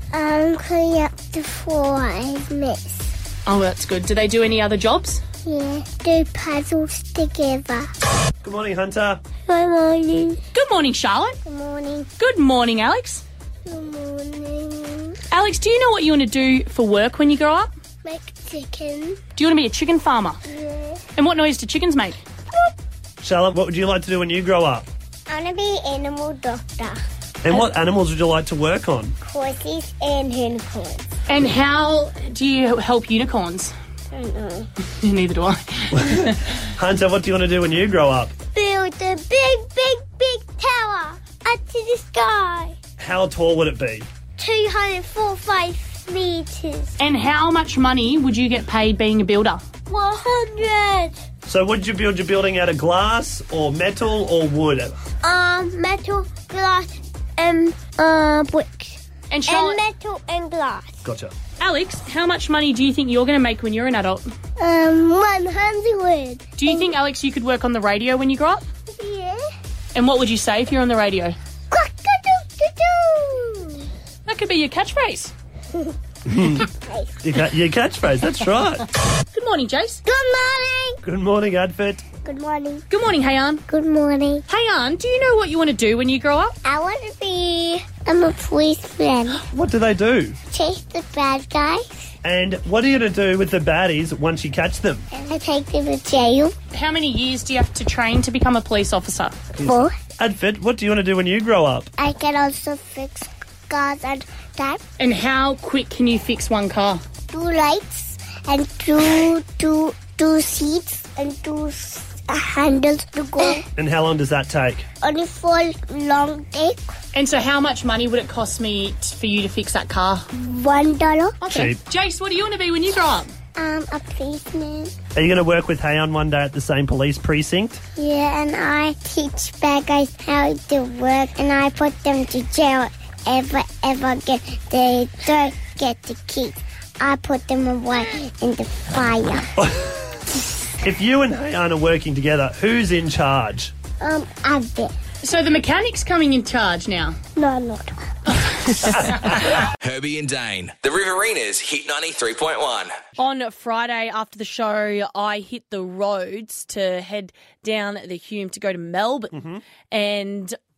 Um, clean up the floor I've missed. Oh, that's good. Do they do any other jobs? Yeah. Do puzzles together. Good morning, Hunter. Good morning. Good morning, Charlotte. Good morning. Good morning, Alex. Good morning. Alex, do you know what you want to do for work when you grow up? Make chicken. Do you want to be a chicken farmer? Yeah. And what noise do chickens make? Charlotte, what would you like to do when you grow up? I want to be animal doctor. And what animals would you like to work on? Horses and unicorns. And how do you help unicorns? I don't know. Neither do I. Hunter, what do you want to do when you grow up? Build a big, big, big tower up to the sky. How tall would it be? 245 meters. And how much money would you get paid being a builder? 100. So, would you build your building out of glass or metal or wood? Um, metal, glass, and uh, bricks. And And Charlotte, metal and glass. Gotcha. Alex, how much money do you think you're going to make when you're an adult? Um, 100. Do you think, Alex, you could work on the radio when you grow up? Yeah. And what would you say if you're on the radio? Cock-a-doodle-doo. That could be your catchphrase. Your, ca- your catchphrase, that's right. Good morning, Jace. Good morning. Good morning, Advent. Good morning. Good morning, Hayan. Good morning. Hayan, do you know what you want to do when you grow up? I want to be. I'm a policeman. What do they do? Chase the bad guys. And what are you going to do with the baddies once you catch them? I take them to jail How many years do you have to train to become a police officer? for. Advent, what do you want to do when you grow up? I can also fix cars and that And how quick can you fix one car? two lights and two two two seats and two s- uh, handles to go. And how long does that take? Only for long take And so, how much money would it cost me t- for you to fix that car? one dollar. Okay. Cheap. Jace, what do you want to be when you grow up? Um, a policeman. Are you going to work with Hayon one day at the same police precinct? Yeah, and I teach bad guys how to work, and I put them to jail. Ever ever get they don't get the keys. I put them away in the fire. If you and Hayon are working together, who's in charge? Um, I've been. So, the mechanic's coming in charge now. No, not. Herbie and Dane. The Riverinas hit 93.1. On Friday after the show, I hit the roads to head down the Hume to go to Melbourne. And